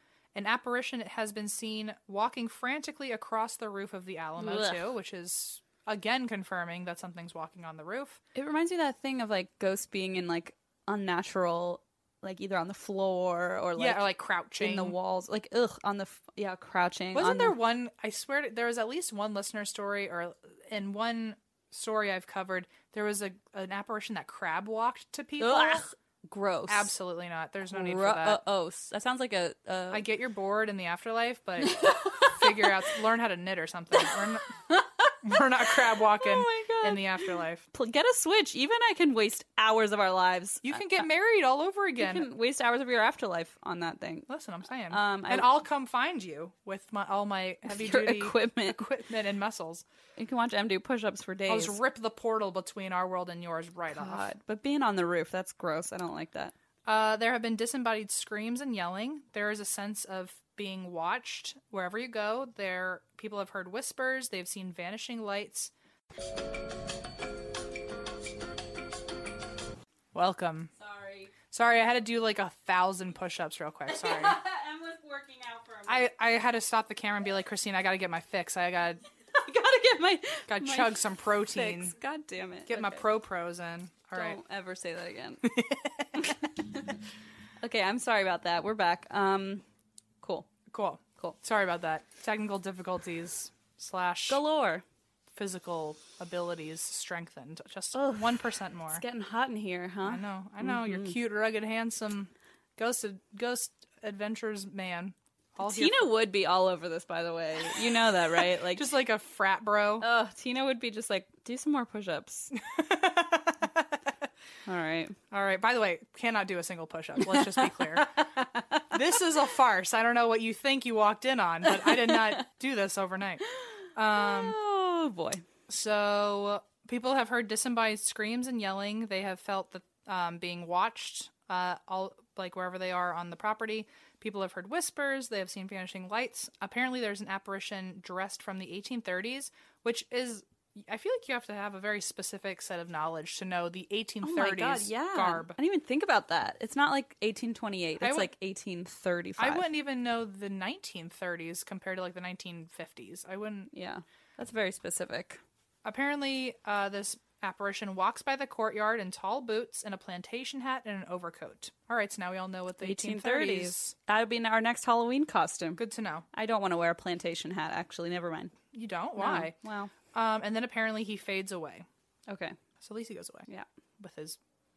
An apparition has been seen walking frantically across the roof of the Alamo Ugh. too, which is again confirming that something's walking on the roof. It reminds me of that thing of like ghosts being in like unnatural, like either on the floor or like, yeah, or like crouching in the walls, like ugh, on the f- yeah, crouching. on Wasn't there the- one? I swear to- there was at least one listener story, or in one story I've covered, there was a an apparition that crab walked to people. Ugh, gross? Absolutely not. There's no need for Gro- that. uh, oh, s- that sounds like a. Uh, I get you're bored in the afterlife, but figure out, learn how to knit or something. We're not, we're not crab walking Oh my God. in the afterlife. pl- get a switch. Even I can waste hours of our lives. You can get married all over You again. can waste hours of your afterlife on that thing. Listen, I'm saying, Um, I- and I'll come find you with my all my heavy Your duty equipment. equipment and muscles. You can watch M do push-ups for I'll days. just rip the portal between our world and yours right off. God, but being on the roof, that's gross. I don't like that. Uh, there have been disembodied screams and yelling. There is a sense of being watched wherever you go. There, people have heard whispers. They've seen vanishing lights. Welcome. Sorry, Sorry, I had to do like a thousand push-ups real quick. Sorry, M was working out for a minute. I I had to stop the camera and be like, Christine, I got to get my fix. I got I gotta get my got to my chug some protein. fix. God damn it! Get my Okay. pro pros in. All right. Don't ever say that again. okay, I'm sorry about that. We're back. Um, cool. Cool. Cool. Sorry about that. Technical difficulties slash Galore. physical abilities strengthened. Just one percent more. It's getting hot in here, huh? I know. I know. Mm-hmm. You're cute, rugged, handsome, ghost ghost adventures man. All here Tina would be all over this, by the way. You know that, right? for- Like, just like a frat bro. oh, Tina would be just like, do some more push-ups. all right. All right. By the way, cannot do a single push up. Let's just be clear. this is a farce. I don't know what you think you walked in on, but I did not do this overnight. oh boy. So people have heard disembodied screams and yelling. They have felt that um, being watched, uh, all like wherever they are on the property. People have heard whispers. They have seen vanishing lights. Apparently, there's an apparition dressed from the 1830s, which is I feel like you have to have a very specific set of knowledge to know the 1830s Oh my god, yeah. garb. I didn't even think about that. It's not like 1828. It's I would- like 1835. I wouldn't even know the 1930s compared to like the 1950s. I wouldn't. Yeah, that's very specific. Apparently, uh, this apparition walks by the courtyard in tall boots and a plantation hat and an overcoat. All right, so now we all know what the 1830s. 1830s. That would be our next Halloween costume. Good to know. I don't want to wear a plantation hat. Actually, never mind. You don't? Why? No. Well, Um, and then apparently he fades away. okay. So at least he goes away. Yeah. with his